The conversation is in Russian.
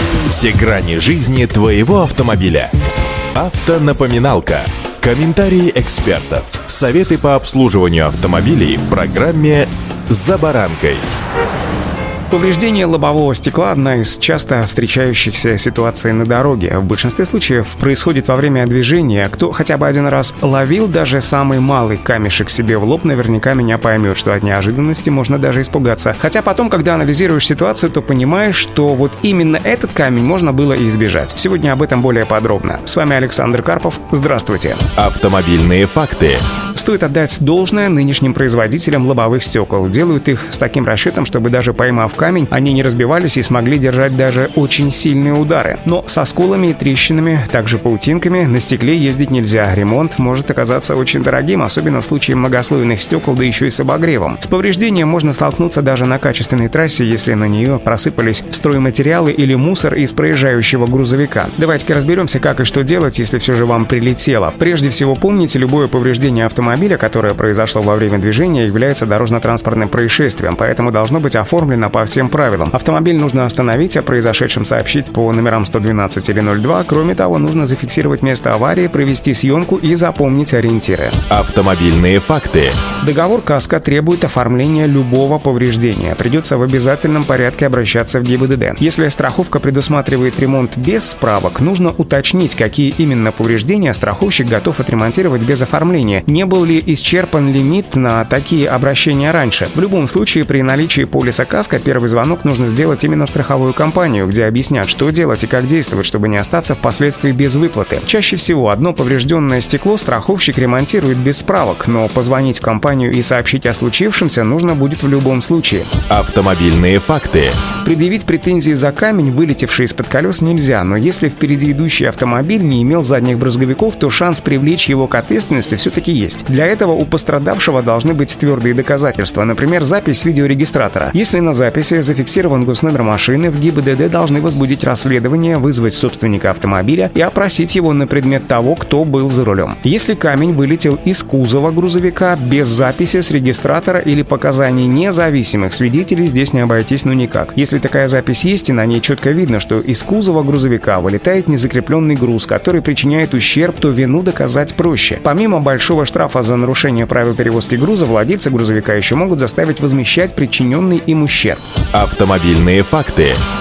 Все грани жизни твоего автомобиля. Автонапоминалка. Комментарии экспертов. Советы по обслуживанию автомобилей в программе «За баранкой». Повреждение лобового стекла – одна из часто встречающихся ситуаций на дороге. В большинстве случаев происходит во время движения. Кто хотя бы один раз ловил даже самый малый камешек себе в лоб, наверняка меня поймет, что от неожиданности можно даже испугаться. Хотя потом, когда анализируешь ситуацию, то понимаешь, что вот именно этот камень можно было и избежать. Сегодня об этом более подробно. С вами Александр Карпов. Здравствуйте. Автомобильные факты. Стоит отдать должное нынешним производителям лобовых стекол. Делают их с таким расчетом, чтобы даже поймав камень, они не разбивались и смогли держать даже очень сильные удары. Но со сколами и трещинами, также паутинками, на стекле ездить нельзя. Ремонт может оказаться очень дорогим, особенно в случае многослойных стекол, да еще и с обогревом. С повреждением можно столкнуться даже на качественной трассе, если на нее просыпались стройматериалы или мусор из проезжающего грузовика. Давайте-ка разберемся, как и что делать, если все же вам прилетело. Прежде всего помните, любое повреждение автомобиля, которое произошло во время движения, является дорожно-транспортным происшествием, поэтому должно быть оформлено по всем правилам. Автомобиль нужно остановить, о произошедшем сообщить по номерам 112 или 02. Кроме того, нужно зафиксировать место аварии, провести съемку и запомнить ориентиры. Автомобильные факты. Договор КАСКО требует оформления любого повреждения. Придется в обязательном порядке обращаться в ГИБДД. Если страховка предусматривает ремонт без справок, нужно уточнить, какие именно повреждения страховщик готов отремонтировать без оформления. Не был ли исчерпан лимит на такие обращения раньше. В любом случае, при наличии полиса КАСКО первый звонок нужно сделать именно в страховую компанию, где объяснят, что делать и как действовать, чтобы не остаться впоследствии без выплаты. Чаще всего одно поврежденное стекло страховщик ремонтирует без справок, но позвонить в компанию и сообщить о случившемся нужно будет в любом случае. Автомобильные факты. Предъявить претензии за камень, вылетевший из-под колес, нельзя, но если впереди идущий автомобиль не имел задних брызговиков, то шанс привлечь его к ответственности все-таки есть. Для этого у пострадавшего должны быть твердые доказательства, например, запись видеорегистратора. Если на записи зафиксирован госномер машины, в ГИБДД должны возбудить расследование, вызвать собственника автомобиля и опросить его на предмет того, кто был за рулем. Если камень вылетел из кузова грузовика без записи с регистратора или показаний независимых свидетелей, здесь не обойтись ну никак. Если такая запись есть и на ней четко видно, что из кузова грузовика вылетает незакрепленный груз, который причиняет ущерб, то вину доказать проще. Помимо большого штрафа за нарушение правил перевозки груза, владельцы грузовика еще могут заставить возмещать причиненный им ущерб. Автомобильные факты.